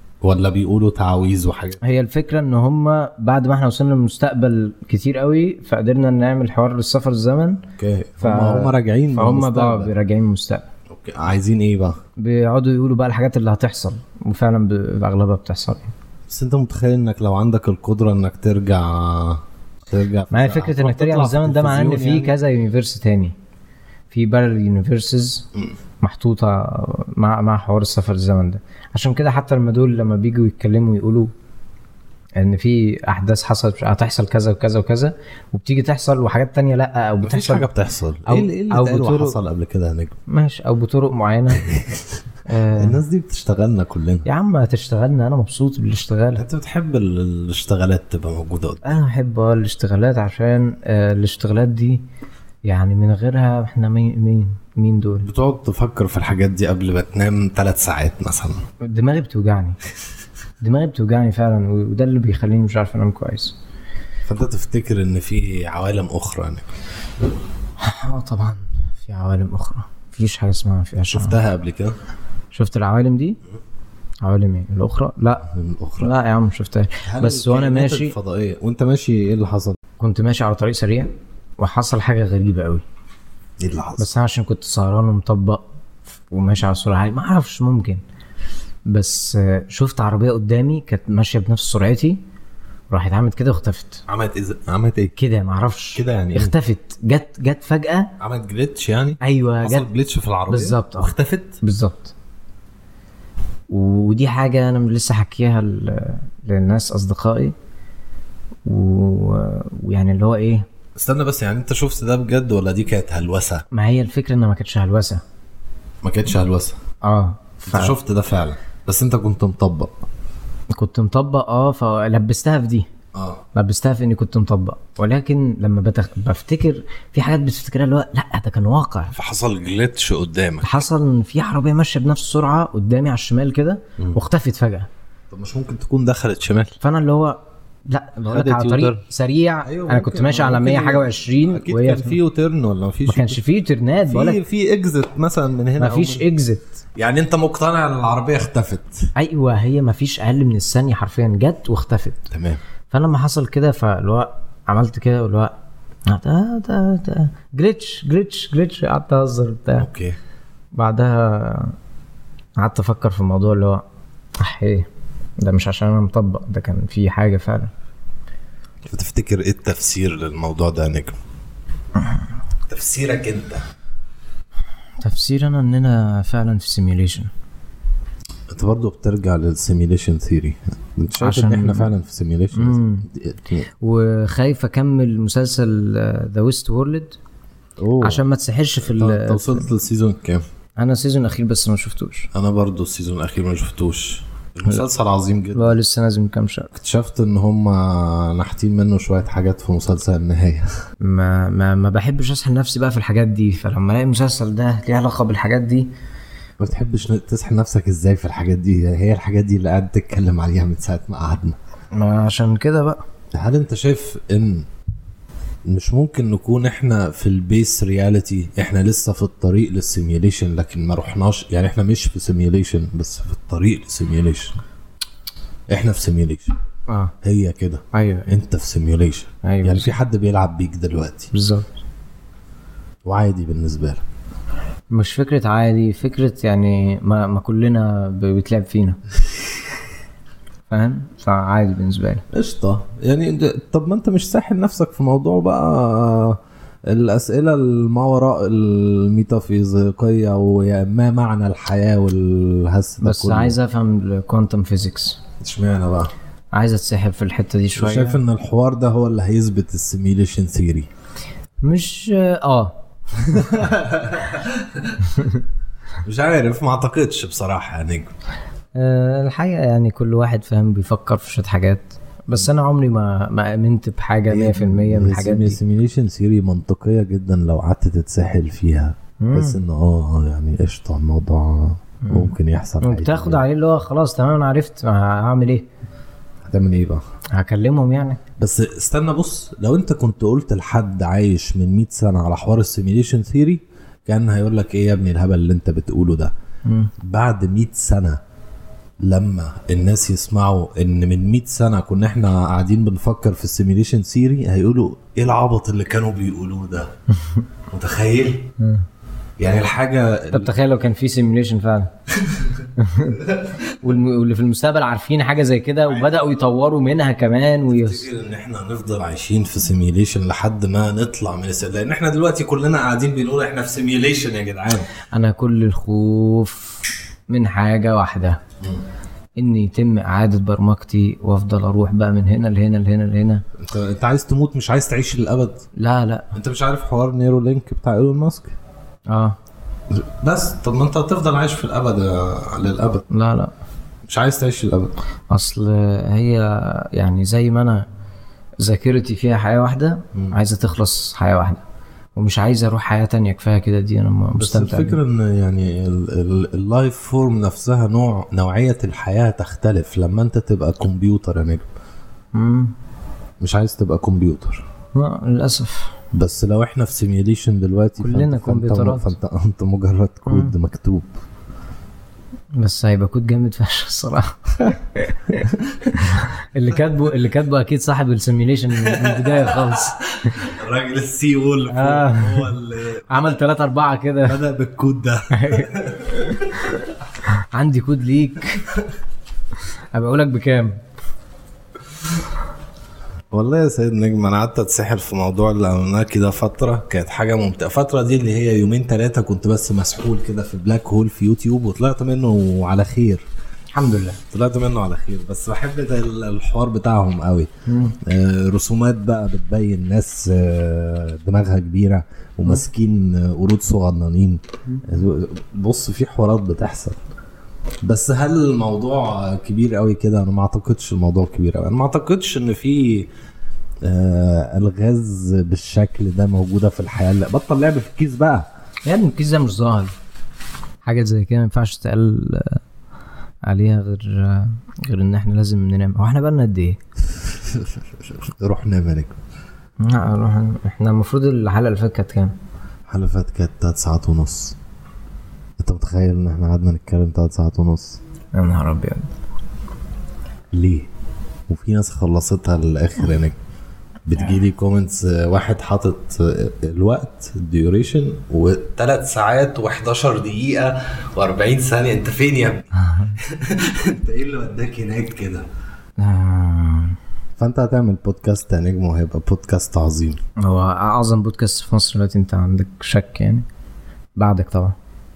ولا بيقولوا تعاويذ وحاجات هي الفكرة ان هم بعد ما احنا وصلنا للمستقبل كتير قوي فقدرنا نعمل حوار للسفر الزمن اوكي ف- هما هما راجعين من فهم بقى المستقبل. راجعين من المستقبل اوكي عايزين ايه بقى بيقعدوا يقولوا بقى الحاجات اللي هتحصل وفعلا ب- اغلبها بتحصل بس انت متخيل انك لو عندك القدره انك ترجع ترجع ما هي فكره انك ترجع هتطلع بالزمن ده معناه ان في التلفزيون يعني. كذا يونيفرس تاني في بارل يونيفرسز محطوطه مع مع حوار السفر الزمن ده عشان كده حتى لما دول لما بيجوا يتكلموا يقولوا ان في احداث حصلت هتحصل كذا وكذا وكذا وبتيجي تحصل وحاجات تانية لا او مفيش بتحصل حاجه بتحصل أو- ايه اللي, إيه اللي أو اتقال بطرق- وحصل قبل كده يا نجم ماشي او بطرق معينه آه الناس دي بتشتغلنا كلنا يا عم هتشتغلنا انا مبسوط بالاشتغال انت بتحب ال- الاشتغالات تبقى موجوده قدامك. انا احب اه الاشتغالات عشان آه، الاشتغالات دي يعني من غيرها احنا مين مين مين دول بتقعد تفكر في الحاجات دي قبل ما تنام ثلاث ساعات مثلا دماغي بتوجعني دماغي بتوجعني فعلا و- وده اللي بيخليني مش عارف انام كويس فانت تفتكر ان في عوالم اخرى يعني اه طبعا في عوالم اخرى مفيش حاجه اسمها فيها شفت شفتها قبل كده شفت العوالم دي عوالم ايه الاخرى لا من الاخرى لا يا عم شفتها هل بس وانا الكائنات ماشي الفضائيه وانت ماشي ايه اللي حصل كنت ماشي على طريق سريع وحصل حاجه غريبه قوي ايه اللي حصل بس انا عشان كنت سهران ومطبق وماشي على سرعه عاليه ما اعرفش ممكن بس آه، شفت عربيه قدامي كانت ماشيه بنفس سرعتي راحت عملت كده واختفت عملت إز... عملت ايه كده ما اعرفش كده يعني إيه؟ اختفت جت جت فجاه عملت جليتش يعني ايوه حصل جت جليتش في العربيه بالظبط، آه. واختفت بالظبط ودي حاجه انا لسه حكيها ل- للناس اصدقائي و- ويعني اللي هو ايه استنى بس يعني انت شفت ده بجد ولا دي كانت هلوسه ما هي الفكره انها ما كانتش هلوسه ما كانتش هلوسه اه انت شفت ده فعلا بس انت كنت مطبق كنت مطبق اه فلبستها في دي اه لبستها في اني كنت مطبق ولكن لما بتخ... بفتكر في حاجات بتفتكرها اللي هو لا ده كان واقع فحصل جليتش قدامك حصل ان في عربيه ماشيه بنفس السرعه قدامي على الشمال كده واختفت فجاه طب مش ممكن تكون دخلت شمال فانا اللي هو لا بقول لك خدت على طريق يوتر. سريع أيوة، أيوة انا ممكن. كنت ماشي على ممكن. 100 حاجه و20 اكيد كان وهي في يوتيرن ولا ما فيش ما كانش فيه ترنات بقول في لك في اكزت مثلا من هنا ما فيش إيه؟ اكزت يعني انت مقتنع ان العربيه اختفت ايوه هي ما فيش اقل من الثانيه حرفيا جت واختفت تمام فلما حصل كده فاللي هو عملت كده واللي هو آه، ده ده ده جلitch جلitch جلitch قعدت اهزر بتاع اوكي بعدها قعدت افكر في الموضوع اللي هو اح ايه ده مش عشان انا مطبق ده كان في حاجه فعلا فتفتكر ايه التفسير للموضوع ده يا نجم تفسيرك انت تفسير انا اننا فعلا في سيميوليشن انت برضه بترجع للسيميليشن ثيوري انت شايف ان عشان- احنا فعلا في سيميليشن مم. وخايف اكمل مسلسل آه، ذا ويست وورلد عشان ما تسحرش في انت ال... وصلت للسيزون كام؟ انا السيزون الاخير بس ما شفتوش انا برضه السيزون الاخير ما شفتوش المسلسل عظيم جدا لا لسه نازل من كام شهر اكتشفت ان هم نحتين منه شويه حاجات في مسلسل النهايه ما ما, ما بحبش اسحل نفسي بقى في الحاجات دي فلما الاقي المسلسل ده ليه علاقه بالحاجات دي ما بتحبش ن- تسحل نفسك ازاي في الحاجات دي هي الحاجات دي اللي قاعد تتكلم عليها من ساعه ما قعدنا ما عشان كده بقى هل انت شايف ان مش ممكن نكون احنا في البيس رياليتي احنا لسه في الطريق للسيميوليشن لكن ما رحناش يعني احنا مش في سيميوليشن بس في الطريق للسيميوليشن احنا في سيميوليشن اه هي كده ايوه انت في سيميوليشن ايوه أيوة. يعني في حد بيلعب بيك دلوقتي بالظبط وعادي بالنسبه لك مش فكرة عادي فكرة يعني ما, ما كلنا ب- بيتلعب فينا فاهم؟ فعادي بالنسبة لي قشطه يعني انت- طب ما انت مش ساحل نفسك في موضوع بقى الاسئله الما وراء الميتافيزيقيه وما معنى الحياه والهس ده بس كله. عايز افهم الكوانتم فيزيكس اشمعنى بقى؟ عايز اتسحب في الحتة دي شوية شايف ان الحوار ده هو اللي هيثبت السيميليشن ثيوري مش اه مش عارف ما اعتقدش بصراحه يا نجم آه، الحقيقة يعني كل واحد فاهم بيفكر في شوية حاجات بس انا عمري ما ما امنت بحاجة 100% من الحاجات دي السيميليشن ثيوري منطقيه جدا لو قعدت تتسحل فيها مم. بس ان اه آه، يعني قشطه الموضوع ممكن يحصل عادي. وبتاخد عليه اللي هو خلاص تمام انا عرفت هعمل ايه هتعمل ايه بقى؟ هكلمهم يعني بس استنى بص لو انت كنت قلت لحد عايش من 100 سنه على حوار السيميليشن ثيوري كان هيقول لك ايه يا ابني الهبل اللي انت بتقوله ده مم. بعد 100 سنه لما الناس يسمعوا ان من 100 سنه كنا احنا قاعدين بنفكر في السيميليشن ثيوري هيقولوا ايه العبط اللي كانوا بيقولوه ده متخيل يعني الحاجه طب تخيل لو كان في سيميوليشن فعلا والم- واللي في المستقبل عارفين حاجه زي كده وبداوا يطوروا منها كمان ويس تفتكر ان احنا هنفضل عايشين في سيميليشن لحد ما نطلع من الس- لان احنا دلوقتي كلنا قاعدين بنقول احنا في سيميليشن يا جدعان انا كل الخوف من حاجه واحده ان يتم اعاده برمجتي وافضل اروح بقى من هنا لهنا لهنا لهنا انت انت عايز تموت مش عايز تعيش للابد لا لا انت مش عارف حوار نيرو لينك بتاع ايلون ماسك اه بس طب ما انت هتفضل عايش في الابد يا- للابد لا لا مش عايز تعيش للابد اصل هي يعني زي ما انا ذاكرتي فيها حياه واحده عايزه تخلص حياه واحده ومش عايز اروح حياه تانية كفايه كده دي انا بس مستمتع بيها. الفكره ان يعني ال- ال- اللايف فورم نفسها نوع نوعيه الحياه تختلف لما انت تبقى كمبيوتر يا نجم مم. مش عايز تبقى كمبيوتر لا للاسف بس لو احنا في سيميوليشن دلوقتي فانت- كلنا فانت- كمبيوترات. فانت انت مجرد كود مكتوب بس هيبقى كود جامد فشخ الصراحه اللي كاتبه اللي كاتبه اكيد صاحب السيميوليشن من من البدايه خالص الراجل السي او اللي آه. هو اللي عمل ثلاثة أربعة كده بدا بالكود ده عندي كود ليك هبقى لك بكام والله يا سيد نجم انا قعدت اتسحل في موضوع الاموناكي ده فتره كانت حاجه ممتعه الفتره دي اللي هي يومين ثلاثه كنت بس مسحول كده في بلاك هول في يوتيوب وطلعت منه على خير الحمد لله طلعت منه على خير بس بحب ده ال- الحوار بتاعهم قوي آه رسومات بقى بتبين ناس آه دماغها كبيره وماسكين آه، قرود صغننين آه، بص في حوارات بتحصل بس هل الموضوع كبير قوي كده انا ما اعتقدش الموضوع كبير قوي انا ما اعتقدش ان في آه الغاز بالشكل ده موجوده في الحياه لا بطل لعب في الكيس بقى يا ابني الكيس ده مش ظاهر حاجة زي كده ما ينفعش تقال آه، عليها غير آه، غير ان احنا لازم ننام هو احنا بقالنا قد ايه؟ روح نام يا نجم لا، روح- احنا المفروض الحلقة اللي فاتت كانت كام؟ الحلقة اللي فاتت كانت تلات ساعات ونص انت متخيل ان احنا قعدنا نتكلم تلات ساعات ونص يا نهار ابيض ليه؟ وفي ناس خلصتها للاخر يعني بتجيلي كومنتس واحد حاطط آه، الوقت الديوريشن وثلاث ساعات و11 دقيقة و40 ثانية انت فين يا ابني؟ انت ايه اللي وداك هناك كده؟ آه. فانت هتعمل بودكاست يا نجم وهيبقى بودكاست عظيم هو اعظم بودكاست في مصر دلوقتي انت عندك شك يعني بعدك طبعا